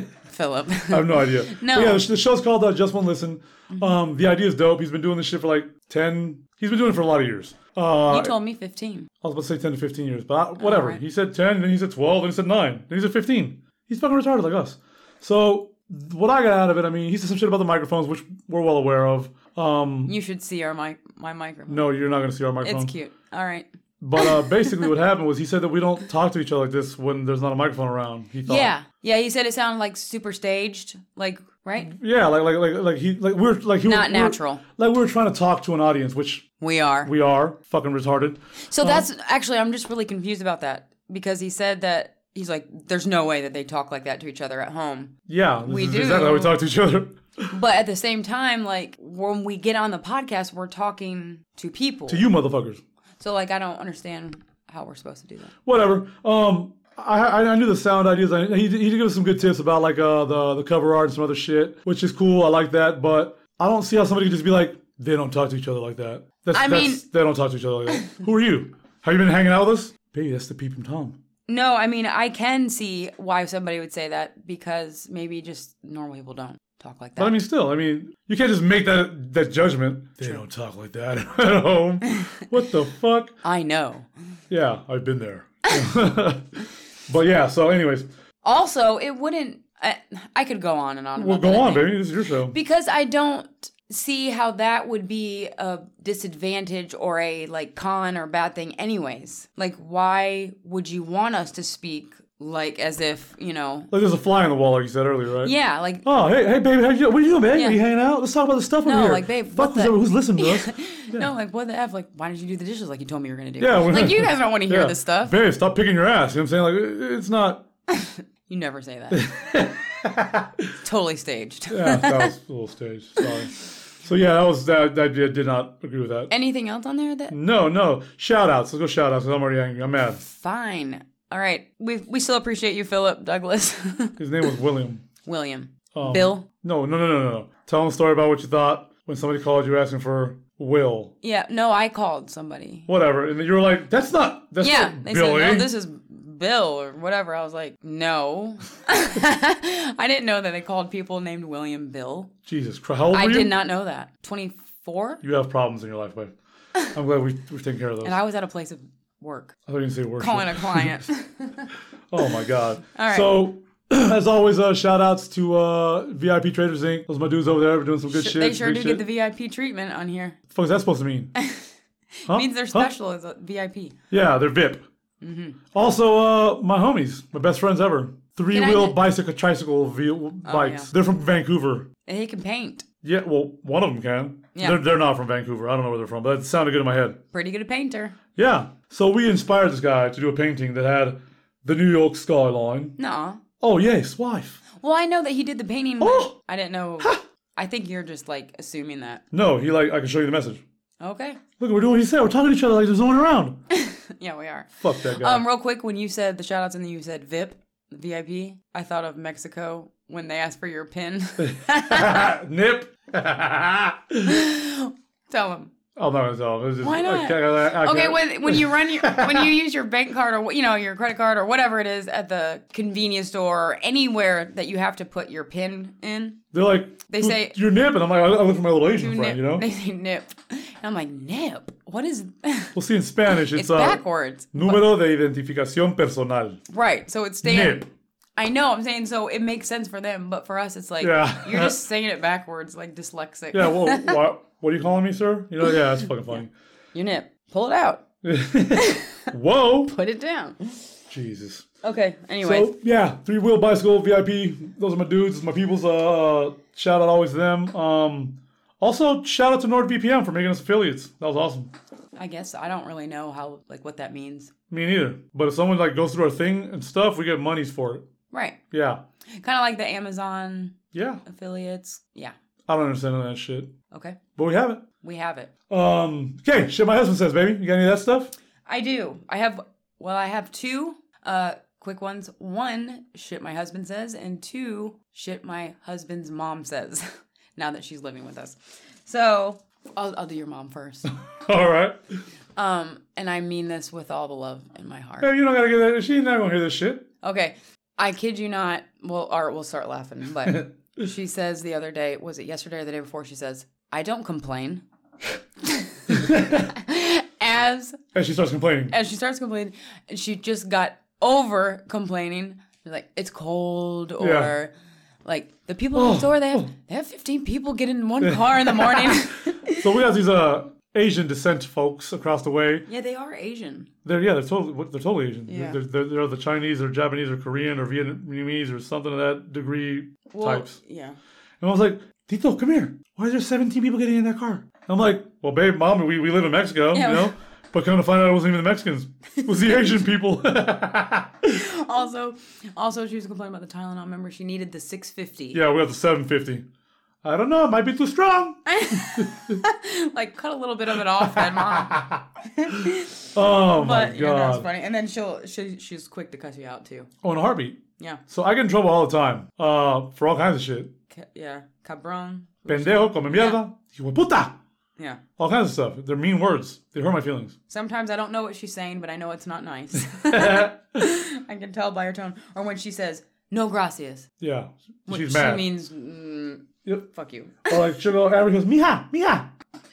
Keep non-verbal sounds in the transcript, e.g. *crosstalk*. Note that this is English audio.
Philip. I have no *laughs* idea. No. Mm-hmm. But yeah, the sh- the show's called uh, Just One Listen. Um, the idea is dope. He's been doing this shit for like ten. He's been doing it for a lot of years. Uh, you told me 15. I was about to say 10 to 15 years, but I, whatever. Alright. He said 10, then he said 12, then he said 9, then he said 15. He's fucking retarded like us. So, what I got out of it, I mean, he said some shit about the microphones, which we're well aware of. Um, You should see our mic, my microphone. no, you're not going to see our microphone. It's cute. All right. But *laughs* uh, basically, what happened was he said that we don't talk to each other like this when there's not a microphone around. He thought. Yeah. Yeah, he said it sounded like super staged, like, right? Yeah, like like like like he like we're like he Not we were- natural. like we were trying to talk to an audience, which We are. we are fucking retarded. so that's actually, I'm just really confused about that because he said that he's like, there's no way that they talk like that to each other at home. Yeah, this We is do. exactly how we talk to each other *laughs* But at the same time, like, when we get on the podcast, we're talking to people. to you motherfuckers. So, like, I don't understand how we're supposed to do that. whatever. Um, I, I I knew the sound ideas. I, he, did- he did give us some good tips about like uh, the the cover art and some other shit, which is cool. I like that, but I don't see how somebody could just be like, they don't talk to each other like that. That's, I that's mean- they don't talk to each other like *laughs* that. Who are you? Have you been hanging out with us? Baby, that's the peep from Tom. No, I mean I can see why somebody would say that because maybe just normal people don't talk like that. But I mean, still, I mean, you can't just make that that judgment. They don't talk like that *laughs* at home. what the fuck? I know. Yeah, I've been there. *laughs* but yeah, so anyways, Also, it wouldn't. I, I could go on and on. we'll about go that, I on, think. baby. This is your show. Because I don't see how that would be a disadvantage or a like con or bad thing. Anyways, like why would you want us to speak like as if you know? Like there's a fly on the wall, like you said earlier, right? Yeah, like Oh, hey, hey, baby, how you, what are you doing, man? Yeah. Are you hanging out? Let's talk about the stuff over No, here. like, babe, Fuck what this the- who's listening to *laughs* us. no, like what the f? Like why did you do the dishes like you told me you were gonna do? Yeah, we- like you guys don't want to hear Yeah. this stuff. Babe, stop picking your ass. You know what I'm saying? Like, it- it's not. You never say that. *laughs* totally staged. Yeah, that was *laughs* a little staged. Sorry. So yeah, that was that. that I did did not agree with that. Anything else on there that No, no. Shout outs. Let's go shout outs. I'm already angry. I'm mad. fine. All right. We we still appreciate you, Philip Douglas. *laughs* His name was William. William. Oh. Bill. No, no, no, no, no, no. Tell him a story about what you thought when somebody called you asking for Will. Yeah, no, I called somebody. Whatever. And you were like, that's not, that's Yeah, not they Billy. said, no, this is Bill or whatever. I was like, no. *laughs* I didn't know that they called people named William Bill. Jesus Christ. How old I were you? did not know that. 24? You have problems in your life, babe. I'm glad we, we've taken care of those. *laughs* And I was at a place of work I thought you didn't say worship. calling *laughs* a client. Oh my *laughs* God. right. So, *clears throat* as always, uh, shout outs to uh, VIP Traders Inc. Those are my dudes over there. We're doing some good shit. they sure big do shit. get the VIP treatment on here. fuck is that supposed to *laughs* mean? Huh? Means they're Huh? special Mm-hmm. as a VIP. Yeah, they're VIP. Also, uh, my homies, my best friends ever. Three wheel ju- bicycle, tricycle wheel bikes. Oh, yeah. They're from Vancouver. And they can paint. Yeah, well, one of them can. Yeah. They're, they're not from Vancouver. I don't know where they're from, but that sounded good in my head. Pretty good painter. Yeah. So we inspired this guy to do a painting that had the New York skyline. No. Oh, yes, wife. Well, I know that he did the painting. but Oh! I didn't know. I think you're just like assuming that. No, he like, I can show you the message. Okay. *laughs* Look, we're doing what he said. We're talking to each other like there's no one around. Yeah, we are. Fuck that guy. Um, real quick, when you said the shout outs and then you said VIP, VIP, I thought of Mexico when they asked for *laughs* your pin. Ah, Nip. *laughs* Tell them. I'm not gonna tell him. Oh, It's just- Why not? I can't- I- I Okay, can't. when when you run your when *laughs* you use your bank card or you know your credit card or whatever it is at the convenience store or anywhere that you have to put your pin in, They're like, They "Look, say- you're Nip, and I'm like, I I look for my little Asian you friend, nip, you know. *laughs* they say nip, and I'm like nip. What is? *laughs* We'll see in Spanish. It's, It's uh, backwards, número de identificación personal. right? So it's stand. *laughs* Nip. I know. I'm saying so it makes sense for them, but for us, it's like Yeah. you're *laughs* just saying it backwards, like dyslexic. Yeah. Well, what? What are you calling me, sir? You know, yeah, that's fucking funny. Your nip. Pull it out. Whoa, Put it down. Jesus. Okay. Anyway. So yeah, three wheel bicycle VIP. Those are my dudes. It's my people's. Uh, shout out always to them. Um, also shout out to NordVPN for making us affiliates. That was awesome. I guess I don't really know how like what that means. Me neither. But if someone like goes through our thing and stuff, we get monies for it. Right. Yeah. Kind of like the Amazon Yeah. affiliates. Yeah. I don't understand none of that shit, Okay. but we have it. We have it. Um, okay, shit my husband says, baby. You got any of that stuff? *laughs* I do. I have well, I have two uh quick ones. One, shit my husband says, and two, shit my husband's mom says *laughs* now that she's living with us. So, I'll I'll do your mom first. All right. Um and I mean this with all the love in my heart. Hey, you don't gotta get that. She's not gonna hear this shit. Okay. I kid you not. Well, all right, we'll start laughing. But she says the other day, was it yesterday or the day before? She says, I don't complain. *laughs* as And she starts *laughs* complaining. as she starts complaining, she just got over complaining. She's like, it's cold or like the people Oh. next door, they have they have fifteen people get in one car in the *laughs* morning. So we have these uh Asian descent folks across the way. yeah, they are Asian. They're yeah, they're totally what- they're totally Asian. Yeah. They're, they're they're the Chinese or Japanese or Korean or Vietnamese or something of that degree types. Yeah. And I was like, Tito, come here. Why is there 17 people getting in that car? And I'm like, well, babe, mom, we, we live in Mexico, Yeah. you know? But come to find out, it wasn't even the Mexicans. It was *laughs* the Asian people. *laughs* Also also she was complaining about the Tylenol. Remember, she needed the six fifty. yeah, we got the 750. I don't know. It might be too strong. *laughs* like cut a little bit of it *laughs* off then mom Oh, my but yeah that's God. funny and then she'll she, she's quick to cuss you out too On a heartbeat. yeah So I get in trouble all the time uh, for all kinds of shit. Ca- yeah cabron Pendejo, come mierda, hijo de puta. yeah All kinds of stuff. They're mean words. They hurt my *laughs* feelings. sometimes i don't know what she's saying but i know it's not nice *laughs* yeah. i can tell by her tone or when she says no gracias She's she mad. means mm, Yep. fuck you Or like, she'll go, Avery goes, mija, mija.